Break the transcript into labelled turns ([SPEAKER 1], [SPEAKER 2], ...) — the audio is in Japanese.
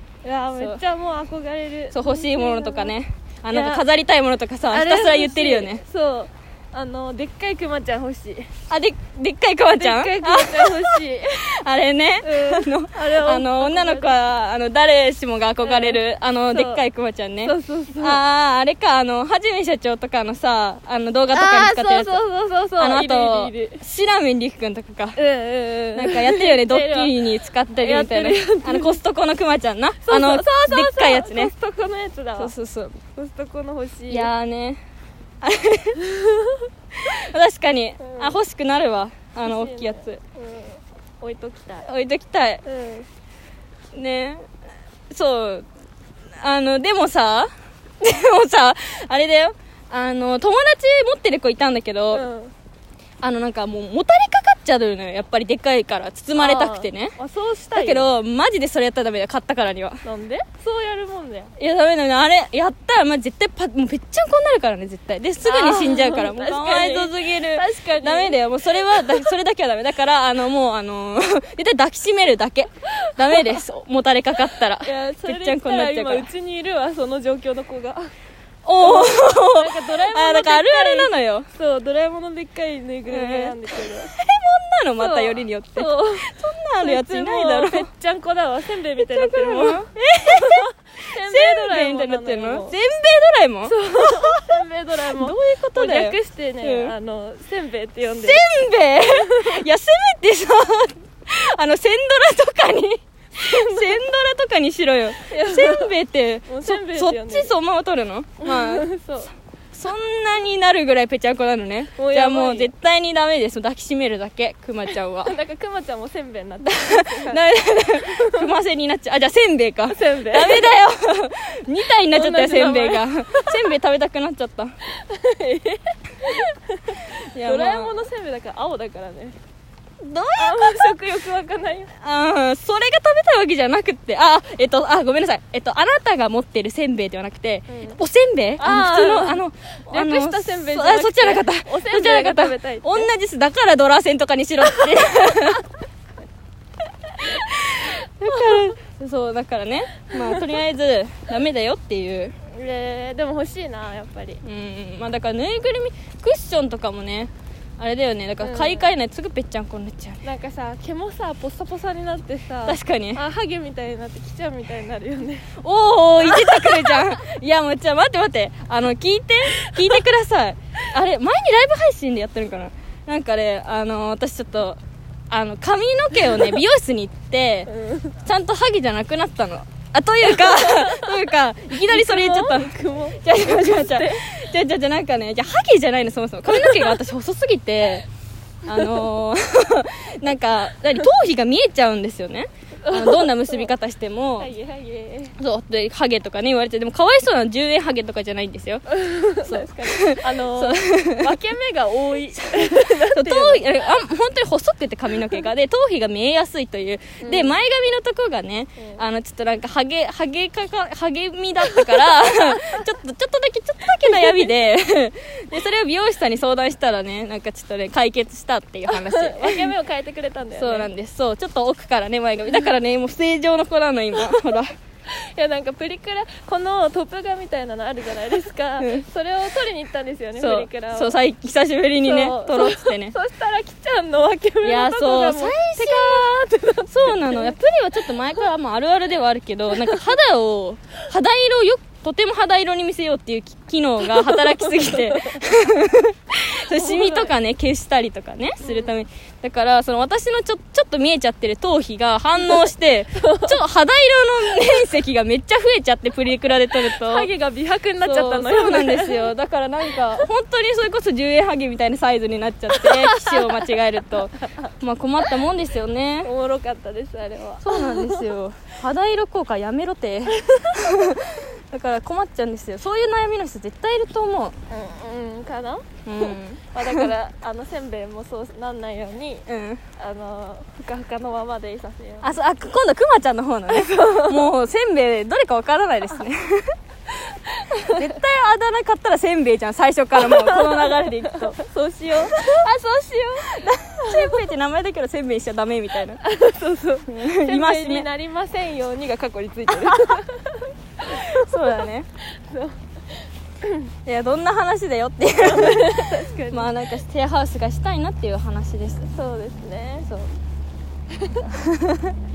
[SPEAKER 1] いや
[SPEAKER 2] そう
[SPEAKER 1] めっちゃもう憧れる
[SPEAKER 2] そう欲しいものとかねあ
[SPEAKER 1] いや
[SPEAKER 2] なんか飾りたいものとかさ
[SPEAKER 1] あ
[SPEAKER 2] ひ
[SPEAKER 1] れ
[SPEAKER 2] たすら言ってるよね
[SPEAKER 1] 欲しいそうあのでっかいクマちゃん欲しいでっ
[SPEAKER 2] あででっかいかわちゃん
[SPEAKER 1] かいクマちゃん欲 しい
[SPEAKER 2] あれね、
[SPEAKER 1] うん
[SPEAKER 2] あの
[SPEAKER 1] あれを
[SPEAKER 2] あの女の子はあの誰しもが憧れる、あ
[SPEAKER 1] そ
[SPEAKER 2] の
[SPEAKER 1] う
[SPEAKER 2] でっかいクマちゃんね
[SPEAKER 1] そうそうそう
[SPEAKER 2] あああれかあのはじめ社長とかのさあの動画とかに使ってる
[SPEAKER 1] あ
[SPEAKER 2] や
[SPEAKER 1] ー
[SPEAKER 2] つ
[SPEAKER 1] そうそうそうそうそう
[SPEAKER 2] あのあ
[SPEAKER 1] いるいるいる
[SPEAKER 2] とシラミンりくんとかか
[SPEAKER 1] うんうんうん
[SPEAKER 2] なん かやってるよねド
[SPEAKER 1] やって
[SPEAKER 2] ッ
[SPEAKER 1] る
[SPEAKER 2] キリに使ってるみたいな
[SPEAKER 1] やってるや
[SPEAKER 2] あのコストコのクマちゃんな
[SPEAKER 1] そうそう
[SPEAKER 2] あの
[SPEAKER 1] そうそうそう
[SPEAKER 2] でっかいやつね
[SPEAKER 1] コストコのやつだわ
[SPEAKER 2] そうそうそう
[SPEAKER 1] コストコの欲しい
[SPEAKER 2] いやーね あれ確かに、
[SPEAKER 1] うん
[SPEAKER 2] あ欲しくなるわあの大
[SPEAKER 1] 欲し
[SPEAKER 2] きい
[SPEAKER 1] いね
[SPEAKER 2] やつ
[SPEAKER 1] うん置いときたい
[SPEAKER 2] 置いときたい
[SPEAKER 1] うん
[SPEAKER 2] ねそうあのでもさ でもさあれだよあの友達持ってる子いたんだけど、
[SPEAKER 1] うん
[SPEAKER 2] あのなんかもうもたれかかっちゃうのよやっぱりでかいから包まれたくてね
[SPEAKER 1] あーあそうしたい
[SPEAKER 2] だ
[SPEAKER 1] よ
[SPEAKER 2] けどマジでそれやったらダメだよ買ったからには
[SPEAKER 1] なんでそうやるもんだよ
[SPEAKER 2] いやダメだねあれやったらまあ絶対パもうぺっちゃんこになるからね絶対ですぐに死んじゃうから
[SPEAKER 1] あー
[SPEAKER 2] もう
[SPEAKER 1] 確
[SPEAKER 2] か
[SPEAKER 1] かに
[SPEAKER 2] わいそうすぎる
[SPEAKER 1] 確かに
[SPEAKER 2] ダメだよもうそれ はだそれだけはダメだからあのもうあの 絶対抱きしめるだけダメですもたれかかったら
[SPEAKER 1] い やそ
[SPEAKER 2] ぺ
[SPEAKER 1] れ
[SPEAKER 2] っ
[SPEAKER 1] で
[SPEAKER 2] ちゃん
[SPEAKER 1] し
[SPEAKER 2] こに
[SPEAKER 1] た
[SPEAKER 2] な
[SPEAKER 1] ら
[SPEAKER 2] っちゃう
[SPEAKER 1] 今う
[SPEAKER 2] から
[SPEAKER 1] ちにいるわその状況の子がなんか
[SPEAKER 2] おお
[SPEAKER 1] ドラえもん
[SPEAKER 2] あ
[SPEAKER 1] の
[SPEAKER 2] だからあるあ
[SPEAKER 1] でっ
[SPEAKER 2] れ
[SPEAKER 1] い
[SPEAKER 2] なのよ
[SPEAKER 1] そうドラえもんのでっかいぬいぐるみなんだけど、
[SPEAKER 2] そんなのまたよりによってそ
[SPEAKER 1] そうそ
[SPEAKER 2] ん
[SPEAKER 1] う
[SPEAKER 2] なのやついないだ
[SPEAKER 1] そ
[SPEAKER 2] ろ
[SPEAKER 1] つもうぺっちゃんこだわせんべいみたいになってるもん
[SPEAKER 2] ぺっちゃんこなの
[SPEAKER 1] せ
[SPEAKER 2] せんべいみたいになってる
[SPEAKER 1] ドラえもんなのよ
[SPEAKER 2] のせんべいドラえもん
[SPEAKER 1] せんべいドラえもん
[SPEAKER 2] どういうことだよ
[SPEAKER 1] 略してね、
[SPEAKER 2] うん
[SPEAKER 1] あのせんべいって呼んでる
[SPEAKER 2] せんべいいやせめてさあのセンドラとかにセンドラとかにしろよせんべいって
[SPEAKER 1] もう
[SPEAKER 2] そ
[SPEAKER 1] せんべいって
[SPEAKER 2] そ
[SPEAKER 1] 呼んで
[SPEAKER 2] っ
[SPEAKER 1] る
[SPEAKER 2] ちそのまま取るのまあ
[SPEAKER 1] そう
[SPEAKER 2] そんなになるぐらいぺちゃんこなのね
[SPEAKER 1] もう
[SPEAKER 2] じゃ
[SPEAKER 1] や
[SPEAKER 2] あ
[SPEAKER 1] ばいよ
[SPEAKER 2] もう絶対にダメです抱きしめるだけクマちゃんは
[SPEAKER 1] なん かくまちゃんもせんべいになってる
[SPEAKER 2] ダメだクマせになっちゃうあじゃあせんべいか
[SPEAKER 1] せんべい
[SPEAKER 2] ダメだよ 2体になっちゃった
[SPEAKER 1] 同じ
[SPEAKER 2] よせ
[SPEAKER 1] 名
[SPEAKER 2] んべ
[SPEAKER 1] 前
[SPEAKER 2] いがせんべい食べたくなっち ゃったいや
[SPEAKER 1] ドラえもん
[SPEAKER 2] ま
[SPEAKER 1] のせんべいだから青だからね
[SPEAKER 2] あどうや
[SPEAKER 1] あんま食欲わかないよ
[SPEAKER 2] あーそれが食べたいわけじゃなくてあえっとあごめんなさいえっとあなたが持ってるせんべいではなくて、
[SPEAKER 1] うん
[SPEAKER 2] おせんべいあの
[SPEAKER 1] あー
[SPEAKER 2] 普通のあの
[SPEAKER 1] 略した
[SPEAKER 2] あの
[SPEAKER 1] せんべいじゃ
[SPEAKER 2] そ
[SPEAKER 1] なく
[SPEAKER 2] あ
[SPEAKER 1] て
[SPEAKER 2] そっちじゃなかった
[SPEAKER 1] おせんべいが食べたいって
[SPEAKER 2] そっちじゃなかった同じですだからドラせんとかにしろって だからそうだからねまあとりあえずダメだよっていう
[SPEAKER 1] えーでも欲しいなやっぱり
[SPEAKER 2] うんまあだからぬいぐるみクッションとかもねあれだよねだから買い替えないとすぐぺっちゃんこになっちゃう、
[SPEAKER 1] なんかさ毛もさポサポサになってさ
[SPEAKER 2] 確かに
[SPEAKER 1] あハゲみたいになってきちゃうみたいになるよね
[SPEAKER 2] おーおーいじってくるじゃんいやもうちょ待って待ってあの聞いて聞いてくださいあれ前にライブ配信でやってるのかななんかねあの私ちょっとあの髪の毛をね美容室に行って
[SPEAKER 1] うん
[SPEAKER 2] ちゃんとハゲじゃなくなったのあというか というかいきなりそれ言っちゃったの
[SPEAKER 1] 肉も
[SPEAKER 2] じゃじゃじゃじゃじゃじゃじゃなんかねじゃハゲじゃないのそもそも髪の毛が私細すぎてあのー、 なんか何頭皮が見えちゃうんですよねあのどんな結び方しても
[SPEAKER 1] ハゲハゲ
[SPEAKER 2] そうでハゲとかね言われてでもかわいそうなの10円ハゲとかじゃないんですよそう
[SPEAKER 1] 確かにあの分け目が多い
[SPEAKER 2] そう頭皮あ本当に細くて髪の毛がで頭皮が見えやすいという、で前髪のとこがね、
[SPEAKER 1] うん
[SPEAKER 2] あのちょっとなんかハゲハゲかかハゲみだったから ちょっとちょっとだけちょっとだけ悩 みででそれを美容師さんに相談したらねなんかちょっとね解決したっていう話
[SPEAKER 1] 分け目を変えてくれたんだよね
[SPEAKER 2] そうなんですそうちょっと奥からね前髪だからねもう正常の子なの今 ほら
[SPEAKER 1] いやなんかプリクラこのトップガンみたいなのあるじゃないですか、
[SPEAKER 2] うん
[SPEAKER 1] それを取りに行ったんですよねプ
[SPEAKER 2] そう
[SPEAKER 1] リクラを
[SPEAKER 2] そう最近久しぶりにね
[SPEAKER 1] そう
[SPEAKER 2] 撮ろうっつってね
[SPEAKER 1] そしたらきちゃんの分け
[SPEAKER 2] い
[SPEAKER 1] 目
[SPEAKER 2] や
[SPEAKER 1] のとこ
[SPEAKER 2] そ
[SPEAKER 1] が
[SPEAKER 2] う
[SPEAKER 1] も
[SPEAKER 2] 最
[SPEAKER 1] う
[SPEAKER 2] 初はそうなのいやプリはちょっと前からまああるあるではあるけ どなんか肌を肌 色をよとても肌色に見せようっていう機機能が働きすぎてそれシミとかね消したりとかねするために、だからその私のちょちょっと見えちゃってる頭皮が反応して ちょっと肌色の面積がめっちゃ増えちゃってプリクラで撮ると
[SPEAKER 1] ハゲが美白になっちゃったの
[SPEAKER 2] そう
[SPEAKER 1] よ
[SPEAKER 2] そうなんです よだからなんか本当にそれこそ10円ハゲみたいなサイズになっちゃって機種を間違えるとまあ困ったもんですよね
[SPEAKER 1] おもろかったですあれは
[SPEAKER 2] そうなんですよ肌色効果やめろ てだから困っちゃうんですよそういう悩みの人絶対いると思う
[SPEAKER 1] うん、うん、かな、
[SPEAKER 2] うん
[SPEAKER 1] まあ、だからあのせんべいもそうなんないように
[SPEAKER 2] うん、
[SPEAKER 1] あのふかふかのままでいさせよう
[SPEAKER 2] あそうあ今度くまちゃんの方のねもうせんべいどれかわからないですね絶対あだ名買ったらせんべいじゃん最初からもうこの流れでいくと
[SPEAKER 1] そうしよう
[SPEAKER 2] あそうしようせんべいって名前だけどせんべいしちゃダメみたいな
[SPEAKER 1] そうそうせん
[SPEAKER 2] いま
[SPEAKER 1] べ
[SPEAKER 2] す
[SPEAKER 1] いに
[SPEAKER 2] ね
[SPEAKER 1] なりませんようにが過去についてる
[SPEAKER 2] そうだね
[SPEAKER 1] そう
[SPEAKER 2] いやどんな話だよっていう
[SPEAKER 1] 確かに、
[SPEAKER 2] まあなんかシェアハウスがしたいなっていう話です
[SPEAKER 1] そうですねそう